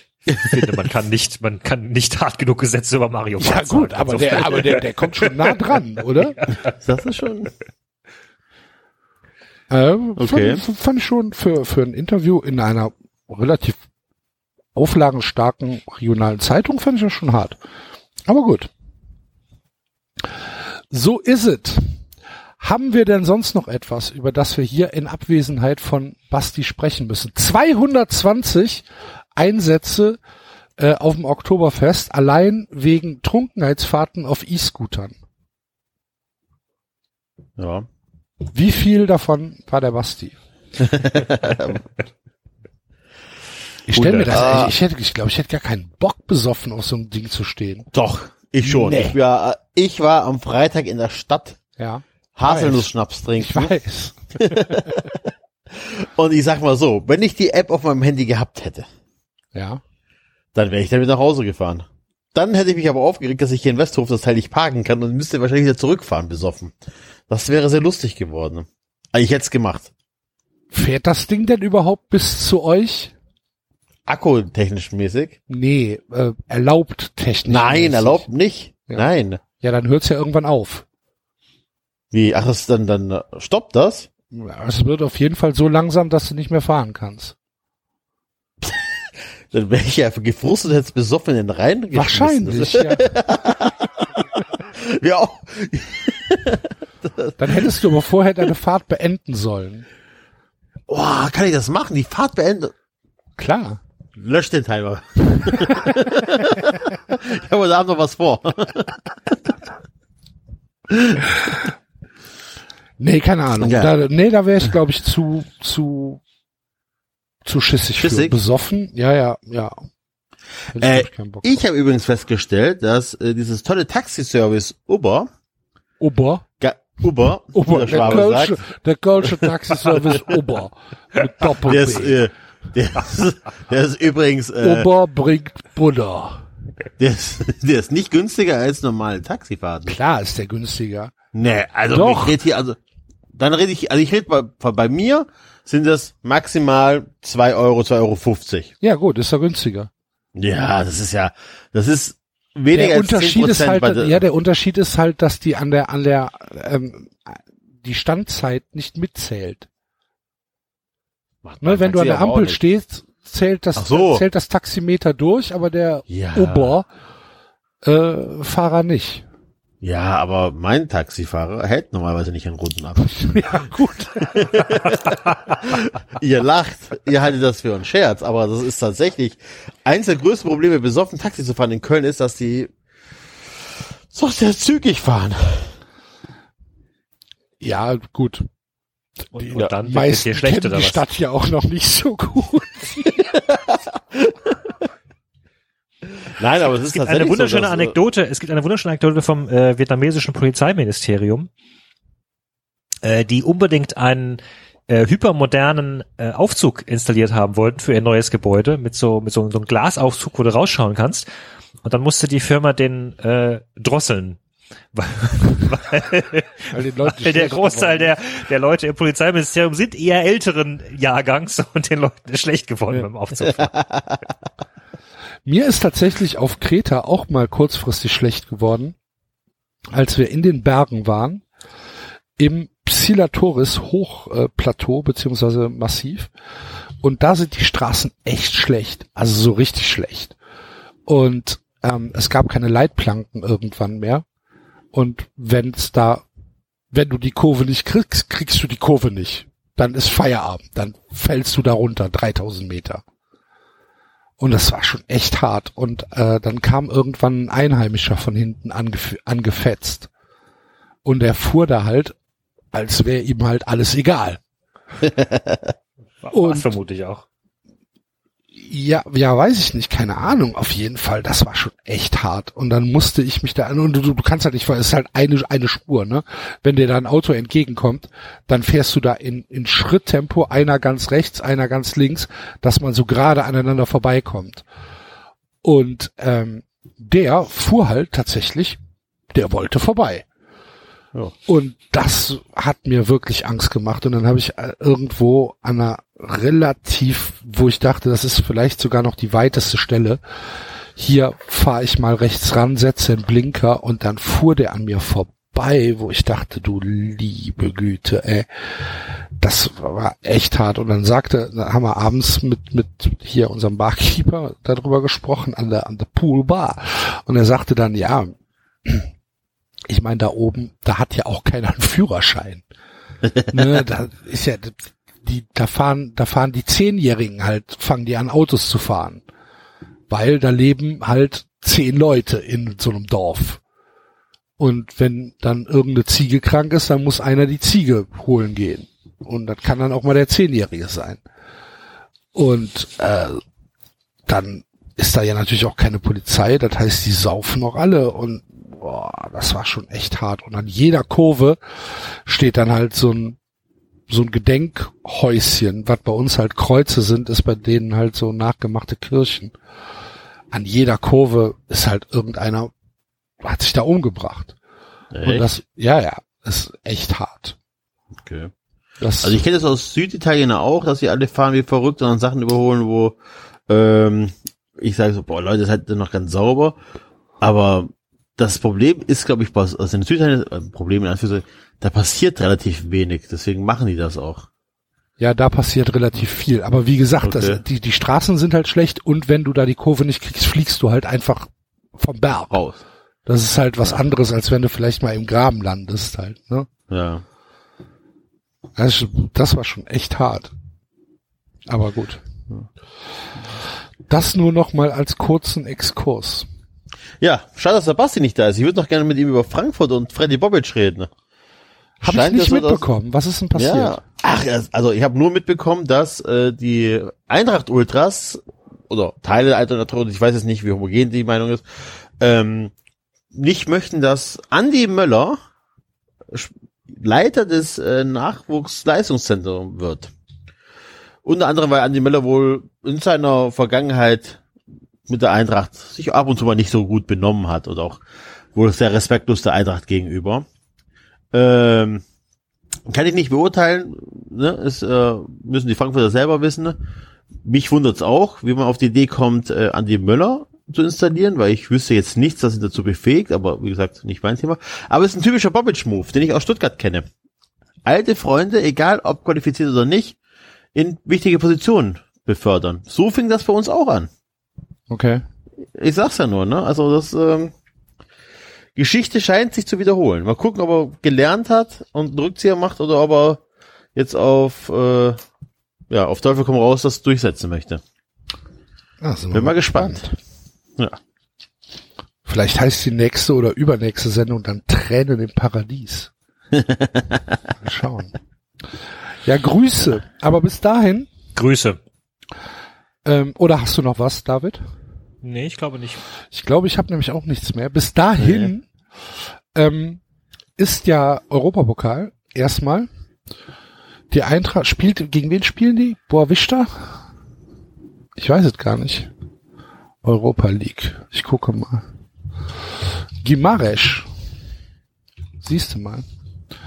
finde, man kann nicht, man kann nicht hart genug Gesetze über Mario Ja Barth gut, aber der, aber der, der kommt schon nah dran, oder? Das ist schon. Ähm, Okay. fand, fand ich schon für, für ein Interview in einer relativ auflagenstarken regionalen Zeitung fand ich das schon hart. Aber gut. So ist es. Haben wir denn sonst noch etwas, über das wir hier in Abwesenheit von Basti sprechen müssen? 220 Einsätze äh, auf dem Oktoberfest, allein wegen Trunkenheitsfahrten auf E-Scootern. Ja. Wie viel davon war der Basti? ich stelle mir das, Ah. ich, ich hätte, ich glaube, ich hätte gar keinen Bock besoffen, auf so einem Ding zu stehen. Doch, ich schon. Nee. Ich, war, ich war am Freitag in der Stadt Ja, Haselnuss-Schnaps ich trinken. weiß. Und ich sag mal so, wenn ich die App auf meinem Handy gehabt hätte, Ja, dann wäre ich damit nach Hause gefahren. Dann hätte ich mich aber aufgeregt, dass ich hier in Westhof das Teil nicht parken kann und müsste wahrscheinlich wieder zurückfahren, besoffen. Das wäre sehr lustig geworden. Aber ich hätte es gemacht. fährt das Ding denn überhaupt bis zu euch? Akkutechnisch mäßig? Nee, äh, erlaubt technisch. Nein, mäßig. erlaubt nicht. Ja. Nein. Ja, dann hört's ja irgendwann auf. Wie? Ach, das dann, dann äh, stoppt das? Es wird auf jeden Fall so langsam, dass du nicht mehr fahren kannst. Dann wäre ich ja gefrustet, hätte es besoffen in den Rhein. Wahrscheinlich. Ja. Ja, auch. Dann hättest du aber vorher deine Fahrt beenden sollen. Oh, kann ich das machen? Die Fahrt beenden? Klar. Lösch den Timer. ich habe heute Abend noch was vor. Nee, keine Ahnung. Ja. Da, nee, da wäre ich, glaube ich, zu, zu, zu schissig, für. Schissig? Besoffen? Ja, ja, ja. Äh, ich, habe übrigens festgestellt, dass äh, dieses tolle Taxiservice Uber, Ober. Ga Uber, wie der Der Kölsche, sagt, der Kölsche Taxiservice Ober. Mit Doppel der ist, äh, der ist, der ist übrigens, äh, Ober bringt Buddha. der ist, der ist nicht günstiger als normale Taxifahrten. Klar ist der günstiger. Nee, also Doch. hier, also, dann rede ich, also ich rede bei, bei mir sind das maximal zwei Euro, zwei Euro. fünfzig. Ja, gut, ist er günstiger. Ja, das ist ja, das ist weniger Der Unterschied 10% ist halt, der, ja, der Unterschied ist halt, dass die an der, an der, ähm, die Standzeit nicht mitzählt. Ne, wenn du an der Ampel stehst, zählt das, so. zählt das Taximeter durch, aber der Ja. Uber äh, Fahrer nicht. Ja, aber mein Taxifahrer hält normalerweise nicht einen Runden ab. Ja, gut. ihr lacht, ihr haltet das für einen Scherz, aber das ist tatsächlich eins der größten Probleme, besoffen Taxi zu fahren in Köln, ist, dass die so sehr zügig fahren. Ja, gut. Und, Die und dann wird es meisten dir schlecht oder die? Stadt ja auch noch nicht so gut. Nein, aber es ist Es gibt tatsächlich eine wunderschöne so, dass, äh, Anekdote, es gibt eine wunderschöne Anekdote vom äh, vietnamesischen Polizeiministerium, äh, die unbedingt einen äh, hypermodernen äh, Aufzug installiert haben wollten für ihr neues Gebäude mit so mit so, so einem Glasaufzug, wo du rausschauen kannst. Und dann musste die Firma den äh, drosseln. Weil, weil, Weil der Großteil geworden der, der Leute im Polizeiministerium sind eher älteren Jahrgangs und den Leuten ist schlecht geworden beim Aufzug. Mir ist tatsächlich auf Kreta auch mal kurzfristig schlecht geworden, als wir in den Bergen waren, im Psilatoris Hochplateau beziehungsweise Massiv. Und da sind die Straßen echt schlecht, also so richtig schlecht. Und ähm, es gab keine Leitplanken irgendwann mehr. Und wenn's da, wenn du die Kurve nicht kriegst, kriegst du die Kurve nicht. Dann ist Feierabend, dann fällst du da runter, 3000 Meter. Und das war schon echt hart. Und äh, dann kam irgendwann ein Einheimischer von hinten angef angefetzt. Und er fuhr da halt, als wäre ihm halt alles egal. Und- vermutlich auch. Ja, ja, weiß ich nicht, keine Ahnung. Auf jeden Fall, das war schon echt hart. Und dann musste ich mich da, und du, du kannst halt nicht, weil es ist halt eine, eine Spur, ne? Wenn dir da ein Auto entgegenkommt, dann fährst du da in, in Schritttempo, einer ganz rechts, einer ganz links, dass man so gerade aneinander vorbeikommt. Und ähm, der fuhr halt tatsächlich, der wollte vorbei. Und das hat mir wirklich Angst gemacht. Und dann habe ich äh, irgendwo an einer relativ, wo ich dachte, das ist vielleicht sogar noch die weiteste Stelle. Hier fahre ich mal rechts ran, setze den Blinker und dann fuhr der an mir vorbei, wo ich dachte, du liebe Güte, ey. Das war echt hart. Und dann sagte, dann haben wir abends mit, mit hier unserem Barkeeper darüber gesprochen, an der, an der Poolbar. Und er sagte dann, ja, ich meine, da oben, da hat ja auch keiner einen Führerschein. ne, da ist ja, die, da fahren, da fahren die Zehnjährigen halt, fangen die an Autos zu fahren. Weil da leben halt zehn Leute in so einem Dorf. Und wenn dann irgendeine Ziege krank ist, dann muss einer die Ziege holen gehen. Und das kann dann auch mal der Zehnjährige sein. Und äh, dann ist da ja natürlich auch keine Polizei, das heißt, die saufen noch alle und boah, das war schon echt hart. Und an jeder Kurve steht dann halt so ein so ein Gedenkhäuschen, was bei uns halt Kreuze sind, ist bei denen halt so nachgemachte Kirchen. An jeder Kurve ist halt irgendeiner, hat sich da umgebracht. Und Echt? das, ja, ja, ist echt hart. Okay. Das, Also ich kenne das aus Süditalien auch, dass sie alle fahren wie verrückt und dann Sachen überholen, wo ähm, ich sage so, boah Leute, das ist halt noch ganz sauber. Aber das Problem ist, glaube ich, also in Süditalien, äh, Problem in Anführungszeichen, da passiert relativ wenig, deswegen machen die das auch. ja, da passiert relativ viel. Aber wie gesagt, Okay. das, die, die Straßen sind halt schlecht und wenn du da die Kurve nicht kriegst, fliegst du halt einfach vom Berg. Raus. Das ist halt was anderes, als wenn du vielleicht mal im Graben landest halt, ne? Ja. Das, das war schon echt hart. Aber gut. Das nur noch mal als kurzen Exkurs. Ja, schade, dass Sebastian nicht da ist. Ich würde noch gerne mit ihm über Frankfurt und Freddy Bobic reden. Hab ich nicht mitbekommen. Was ist denn passiert? Ja. Ach, also ich habe nur mitbekommen, dass äh, die Eintracht Ultras oder Teile der Eintracht Ultras, ich weiß jetzt nicht, wie homogen die Meinung ist, ähm, nicht möchten, dass Andy Möller Leiter des äh, Nachwuchsleistungszentrums wird. Unter anderem, weil Andy Möller wohl in seiner Vergangenheit mit der Eintracht sich ab und zu mal nicht so gut benommen hat oder auch wohl sehr respektlos der Eintracht gegenüber. Ähm, kann ich nicht beurteilen, ne? Es äh, müssen die Frankfurter selber wissen. Mich wundert's auch, wie man auf die Idee kommt, äh, Andi Möller zu installieren, weil ich wüsste jetzt nichts, das ihn dazu befähigt, aber wie gesagt, nicht mein Thema. Aber es ist ein typischer Bobic-Move, den ich aus Stuttgart kenne. Alte Freunde, egal ob qualifiziert oder nicht, in wichtige Positionen befördern. So fing das bei uns auch an. Okay. Ich sag's ja nur, ne? Also das, ähm, Geschichte scheint sich zu wiederholen. Mal gucken, ob er gelernt hat und einen Rückzieher macht oder ob er jetzt auf, äh, ja, auf Teufel komm raus das durchsetzen möchte. Sind wir Bin mal gespannt. Ja. Vielleicht heißt die nächste oder übernächste Sendung dann Tränen im Paradies. mal schauen. Ja, Grüße. Aber bis dahin, Grüße. Ähm, oder hast du noch was, David? Nee, ich glaube nicht. Ich glaube, ich habe nämlich auch nichts mehr. Bis dahin ähm, ist ja Europapokal erstmal. Die Eintracht spielt, gegen wen spielen die? Boavista? Ich weiß es gar nicht. Europa League. Ich gucke mal. Gimaresch. Siehst du mal.